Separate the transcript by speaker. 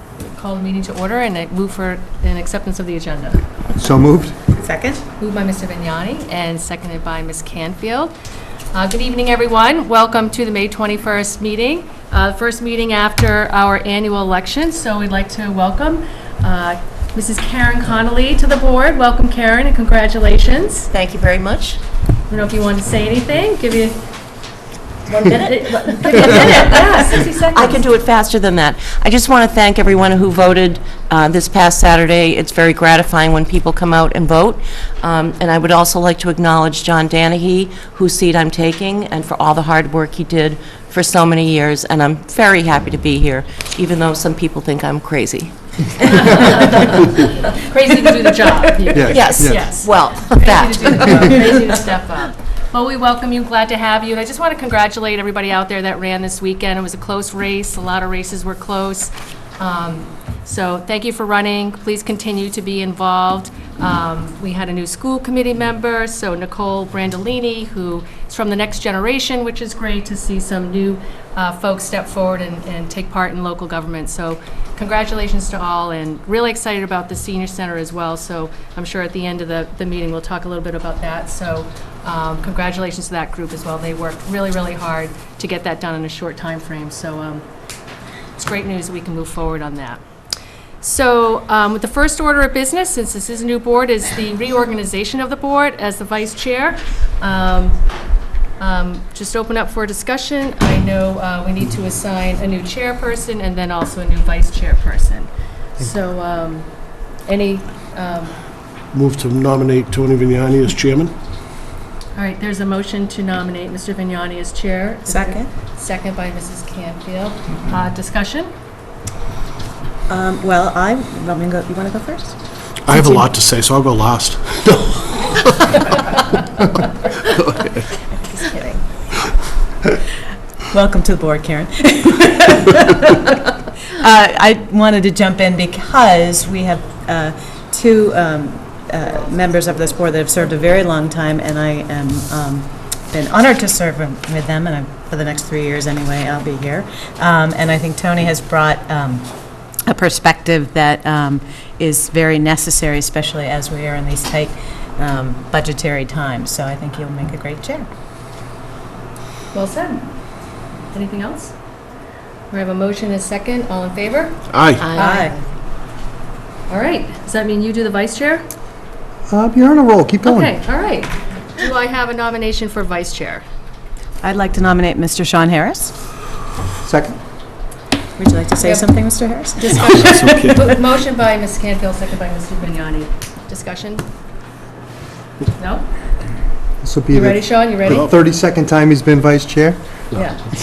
Speaker 1: call the meeting to order and I move for an acceptance of the agenda.
Speaker 2: So moved?
Speaker 3: Second?
Speaker 1: Moved by Mr. Vignani and seconded by Ms. Canfield. Uh, Good evening, everyone. Welcome to the May 21st meeting, uh, the first meeting after our annual election. So we'd like to welcome uh, Mrs. Karen Connolly to the board. Welcome, Karen, and congratulations.
Speaker 3: Thank you very much.
Speaker 1: I don't know if you want to say anything, give you
Speaker 3: One
Speaker 1: a minute, yeah, 60 seconds.
Speaker 3: I can do it faster than that. I just want to thank everyone who voted uh, this past Saturday. It's very gratifying when people come out and vote. Um, And I would also like to acknowledge John Danahy, whose seat I'm taking, and for all the hard work he did for so many years. And I'm very happy to be here, even though some people think I'm crazy.
Speaker 1: Crazy to do the job.
Speaker 3: Yes.
Speaker 1: Yes.
Speaker 3: Well,
Speaker 1: Crazy
Speaker 3: that.
Speaker 1: to do the job, Crazy to step up. Well, we welcome you, glad to have you, and I just want to congratulate everybody out there that ran this weekend. It was a close race, a lot of races were close. Um, So thank you for running, please continue to be involved. Um, We had a new school committee member, so Nicole Brandolini, who is from the next generation, which is great to see some new uh, folks step forward and and take part in local government. So congratulations to all, and really excited about the senior center as well. So I'm sure at the end of the, the meeting, we'll talk a little bit about that. So um, congratulations to that group as well. They worked really, really hard to get that done in a short time frame. So um, it's great news, we can move forward on that. So um, the first order of business, since this is a new board, is the reorganization of the board as the vice chair. Um, um, Just open up for discussion. I know uh, we need to assign a new chairperson and then also a new vice chairperson. So um, any, um,
Speaker 4: Move to nominate Tony Vignani as chairman.
Speaker 1: all right, there's a motion to nominate Mr. Vignani as chair. Is there- Second by Mrs. Canfield. Uh, Discussion?
Speaker 5: Um, Well, I, want me to go- you want to go first?
Speaker 4: I have a lot to say, so I'll go last.
Speaker 5: Just kidding. Welcome to the board, Karen. Uh, I wanted to jump in because we have uh, two um, uh, members of this board that have served a very long time, and I am, um, been honored to serve with them, and I- for the next three years anyway, I'll be here. Um, And I think Tony has brought um, a perspective that um, is very necessary, especially as we are in these tight um, budgetary times. So I think you'll make a great chair.
Speaker 1: Well said. Anything else? We have a motion and a second. All in favor?
Speaker 4: Aye.
Speaker 1: All right. Does that mean you do the vice chair?
Speaker 2: Uh, You're on a roll, keep going.
Speaker 1: Okay, all right. Do I have a nomination for vice chair?
Speaker 5: I'd like to nominate Mr. Sean Harris.
Speaker 2: Second?
Speaker 5: Would you like to say
Speaker 1: Yep.
Speaker 5: something, Mr. Harris?
Speaker 1: Mo- Motion by Ms. Canfield, second by Mr. Vignani. Discussion? No?
Speaker 2: This will be
Speaker 1: You ready,
Speaker 2: the
Speaker 1: Sean? You ready?
Speaker 2: the 32nd time he's been vice chair.
Speaker 1: Yeah.